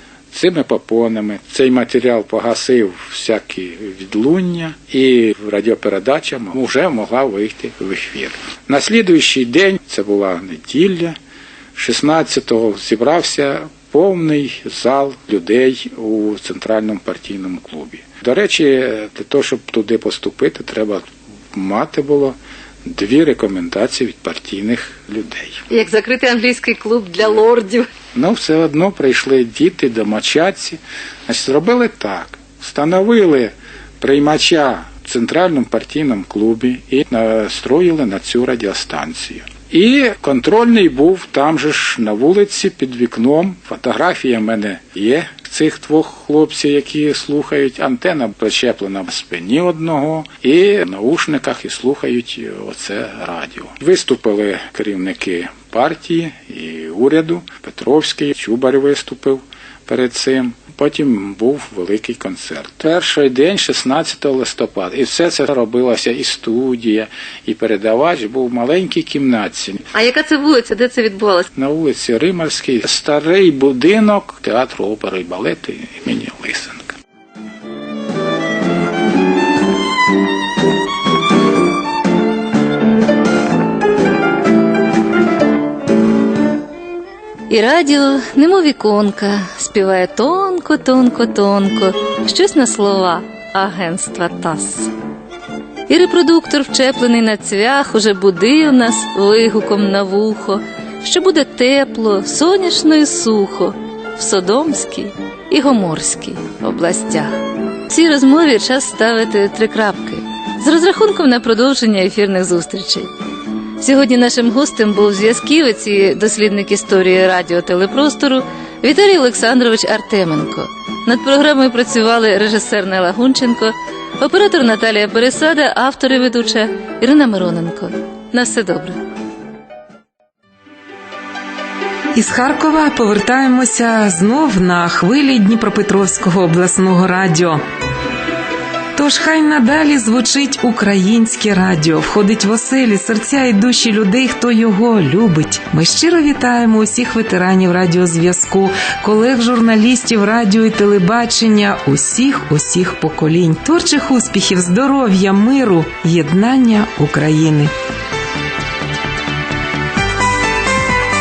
цими попонами. Цей матеріал погасив всякі відлуння, і радіопередача вже могла вийти в ефір. На слідуючий день, це була неділя, 16-го зібрався повний зал людей у центральному партійному клубі. До речі, для того, щоб туди поступити, треба мати було дві рекомендації від партійних людей. Як закритий англійський клуб для лордів. Ну, все одно прийшли діти, домочадці. Значить, зробили так: встановили приймача в центральному партійному клубі і настроїли на цю радіостанцію. І контрольний був там же ж на вулиці під вікном. Фотографія в мене є цих двох хлопців, які слухають. Антена причеплена в спині одного, і в наушниках і слухають оце радіо. Виступили керівники партії і уряду. Петровський, Чубар виступив перед цим. Потім був великий концерт. Перший день, 16 листопада, і все це робилося і студія, і передавач був в маленькій кімнатці. А яка це вулиця? Де це відбувалося? На вулиці Римарській старий будинок театру опери і балету імені Лисенка. І радіо, немов віконка, співає тонко, тонко, тонко, щось на слова агентства ТАСС. І репродуктор, вчеплений на цвях, уже будив нас вигуком на вухо, що буде тепло, сонячно і сухо в Содомській і Гоморській областях. В цій розмові час ставити три крапки з розрахунком на продовження ефірних зустрічей. Сьогодні нашим гостем був зв'язківець і дослідник історії радіо телепростору Віталій Олександрович Артеменко. Над програмою працювали режисер Нела Гунченко, оператор Наталія Пересада, автор і ведуча Ірина Мироненко. На все добре. Із Харкова повертаємося знов на хвилі Дніпропетровського обласного радіо. Тож хай надалі звучить українське радіо, входить в оселі, серця і душі людей, хто його любить. Ми щиро вітаємо усіх ветеранів радіозв'язку, колег журналістів радіо і телебачення, усіх усіх поколінь, творчих успіхів, здоров'я, миру, єднання України.